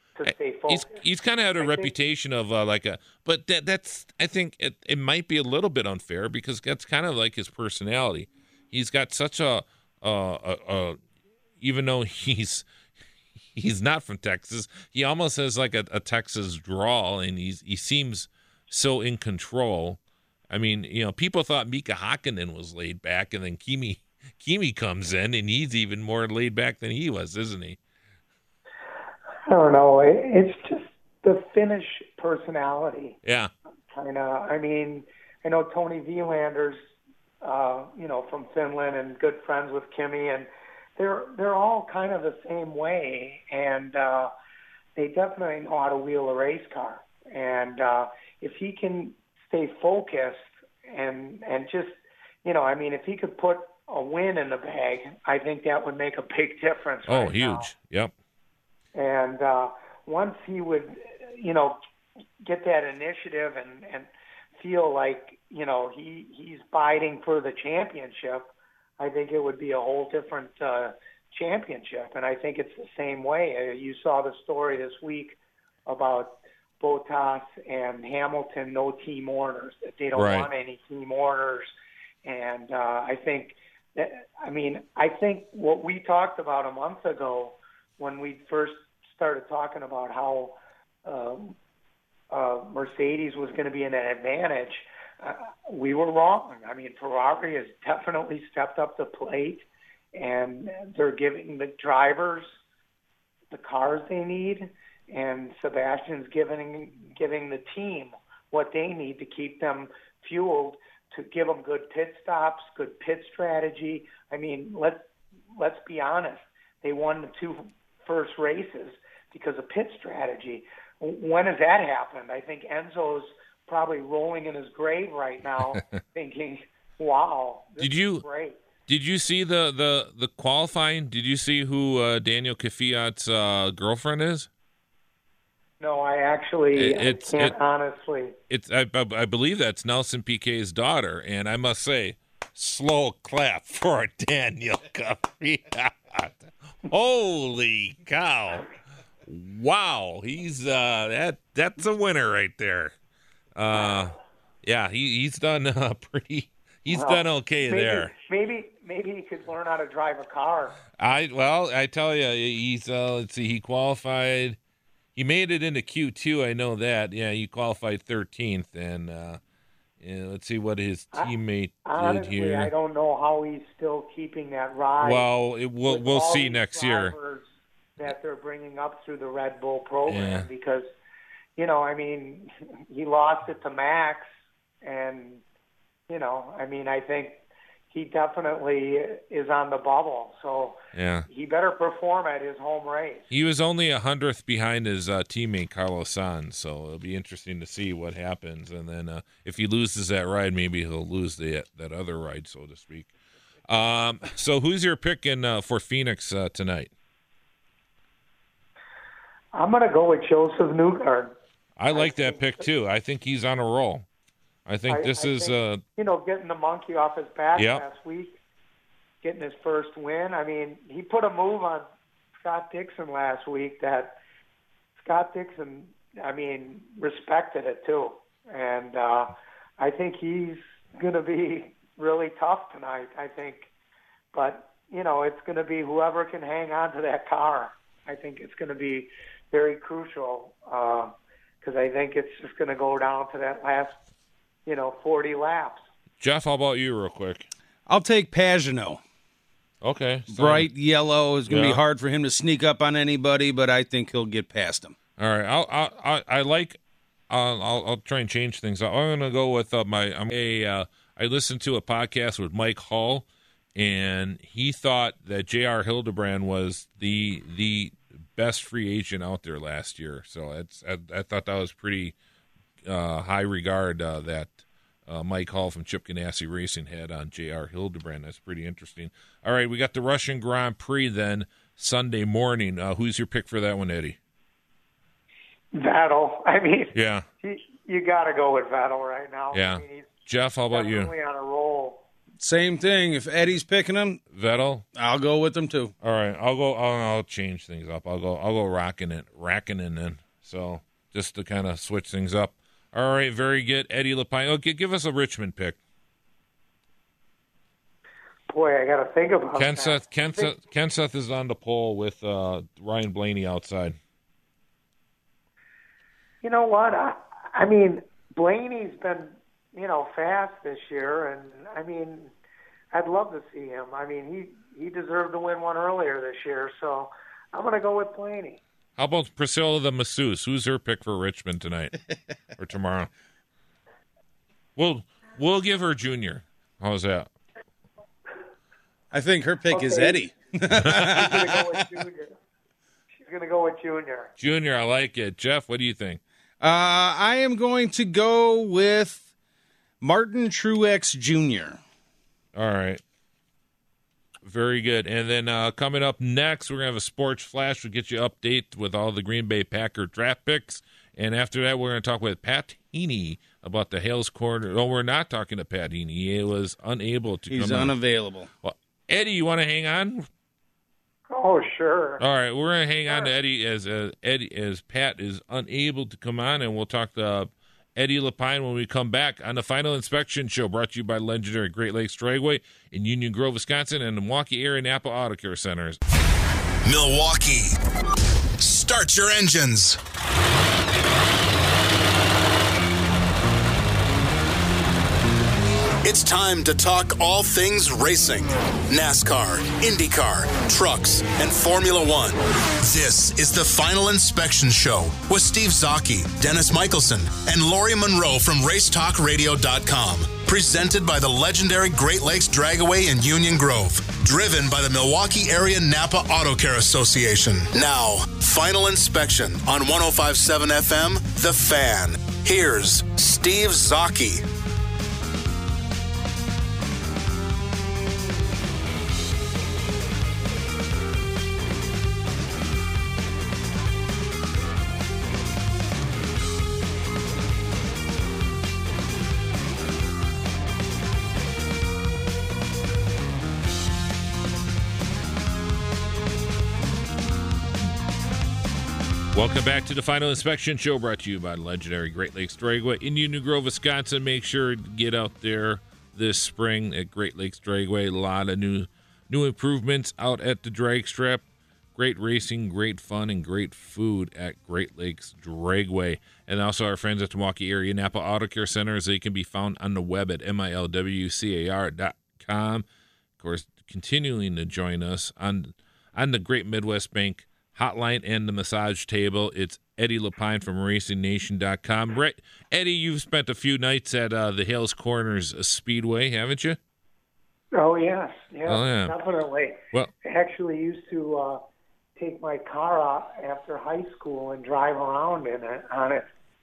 to stay focused. He's, he's kind of had a I reputation think, of uh, like a, but that, that's I think it, it might be a little bit unfair because that's kind of like his personality. He's got such a, a, a, a even though he's he's not from Texas, he almost has like a, a Texas drawl, and he's he seems so in control. I mean, you know, people thought Mika Hakkinen was laid back, and then Kimi Kimi comes in, and he's even more laid back than he was, isn't he? I don't know. It's just the Finnish personality. Yeah. Kind of. I mean, I know Toni Vilander's, uh, you know, from Finland and good friends with Kimi, and they're they're all kind of the same way, and uh, they definitely know how to wheel a race car. And uh, if he can stay focused and and just you know, I mean, if he could put a win in the bag, I think that would make a big difference. Oh, right huge! Now. Yep. And uh, once he would, you know, get that initiative and and feel like you know he he's fighting for the championship, I think it would be a whole different uh, championship. And I think it's the same way. Uh, you saw the story this week about Bottas and Hamilton, no team orders, that they don't right. want any team orders. And uh, I think that, I mean, I think what we talked about a month ago when we first started talking about how um, uh, Mercedes was going to be in an advantage – uh, we were wrong. I mean, Ferrari has definitely stepped up the plate, and they're giving the drivers the cars they need, and Sebastian's giving giving the team what they need to keep them fueled to give them good pit stops, good pit strategy. I mean, let's let's be honest. They won the two first races because of pit strategy. When has that happened? I think Enzo's probably rolling in his grave right now, thinking, "Wow, did you great." Did you see the the the qualifying? Did you see who uh, Daniel Kvyat's uh, girlfriend is? No, I actually it, it's, I can't it, honestly. It's I, I believe that's Nelson Piquet's daughter, and I must say, slow clap for Daniel Kvyat. Holy cow! Wow, he's uh, that that's a winner right there. Uh, yeah, he, he's done uh, pretty. He's well, done okay maybe, there. Maybe maybe he could learn how to drive a car. I well, I tell you, he's uh, let's see, he qualified. He made it into Q two. I know that. Yeah, he qualified thirteenth, and uh, yeah, let's see what his teammate I, honestly, did here. I don't know how he's still keeping that ride. Well, it, we'll we'll see next year. That they're bringing up through the Red Bull program yeah. because you know, I mean, he lost it to Max, and you know, I mean, I think he definitely is on the bubble. So yeah, he better perform at his home race. He was only a hundredth behind his uh, teammate Carlos Sainz, so it'll be interesting to see what happens. And then uh, if he loses that ride, maybe he'll lose the that other ride, so to speak. Um, so who's your pick in uh, for Phoenix uh, tonight? I'm going to go with Josef Newgarden. I like that pick too. I think he's on a roll. I think I- this I is think, uh you know, getting the monkey off his back Yep. last week, getting his first win. I mean, he put a move on Scott Dixon last week that Scott Dixon, I mean, respected it too. And uh, I think he's going to be really tough tonight, I think. But, you know, it's going to be whoever can hang on to that car. I think it's going to be very crucial because I think it's just going to go down to that last, you know, 40 laps. Jeff. How about you, real quick? I'll take Pagenaud. Okay, so- Bright yellow is going to Yeah. be hard for him to sneak up on anybody, but I think he'll get past him. All right, I'll, I'll, I I like. I'll, I'll I'll try and change things. I'm gonna go with uh, my. I'm a. Uh, I listened to a podcast with Mike Hall, and he thought that J.R. Hildebrand was the the best free agent out there last year. So it's I, I thought that was pretty uh, high regard uh, that uh, Mike Hall from Chip Ganassi Racing had on J.R. Hildebrand. That's pretty interesting. All right, we got the Russian Grand Prix then Sunday morning. Uh, who's your pick for that one, Eddie? Vettel. I mean, Yeah. you, you got to go with Vettel right now. Yeah. I mean, Jeff, how about you? on a roll. Same thing. If Eddie's picking him, Vettel. I'll go with him too. All right, I'll go. I'll, I'll change things up. I'll go. I'll go rocking it, racking it in. So just to kind of switch things up. All right, very good. Eddie Lapine. Okay, give us a Richmond pick. Boy, I got to think about Ken that. Seth. Ken think- Seth. Kenseth is on the pole with uh, Ryan Blaney outside. You know what? I, I mean, Blaney's been, you know, fast this year, and I mean, I'd love to see him. I mean, he he deserved to win one earlier this year, so I'm going to go with Blaney. How about Priscilla the masseuse? Who's her pick for Richmond tonight or tomorrow? We'll we'll give her Junior. How's that? I think her pick is Eddie. She's going to go with Junior. She's going to go with Junior. Junior, I like it. Jeff, what do you think? Uh, I am going to go with Martin Truex Jr. All right. Very good. And then uh, coming up next, we're going to have a sports flash. We'll get you update with all the Green Bay Packer draft picks. And after that, we're going to talk with Pat Heaney about the Hales corner. Oh, we're not talking to Pat Heaney. He was unable to He's come unavailable. Well, Eddie, you want to hang on? Oh, sure. All right, we're going to hang on to Eddie as uh, Eddie as Pat is unable to come on, and we'll talk to Eddie Lapine when we come back on the final inspection show. Brought to you by legendary Great Lakes Dragway in Union Grove, Wisconsin, and the Milwaukee area Napa Auto Care Centers. Milwaukee. Start your engines. It's time to talk all things racing NASCAR, IndyCar, trucks, and Formula One. This is the Final Inspection Show with Steve Zautke, Dennis Michelson, and Lori Monroe from RaceTalkRadio.com. Presented by the legendary Great Lakes Dragway in Union Grove. Driven by the Milwaukee Area Napa Auto Care Association. Now, Final Inspection on 1057 FM, The Fan. Here's Steve Zautke. Welcome back to the Final Inspection Show, brought to you by legendary Great Lakes Dragway in Union Grove, Wisconsin. Make sure to get out there this spring at Great Lakes Dragway. A lot of new new improvements out at the drag strip. Great racing, great fun, and great food at Great Lakes Dragway. And also our friends at the Milwaukee area Napa Auto Care Centers. They can be found on the web at milwcar.com. Of course, continuing to join us on on the Great Midwest Bank hotline and the massage table. It's Eddie Lapine from RacingNation.com. Right, Eddie, you've spent a few nights at uh, the Hales Corners Speedway, haven't you? Oh yes, yes, Oh, yeah. definitely. Well- I actually used to uh, take my car out after high school and drive around in it on it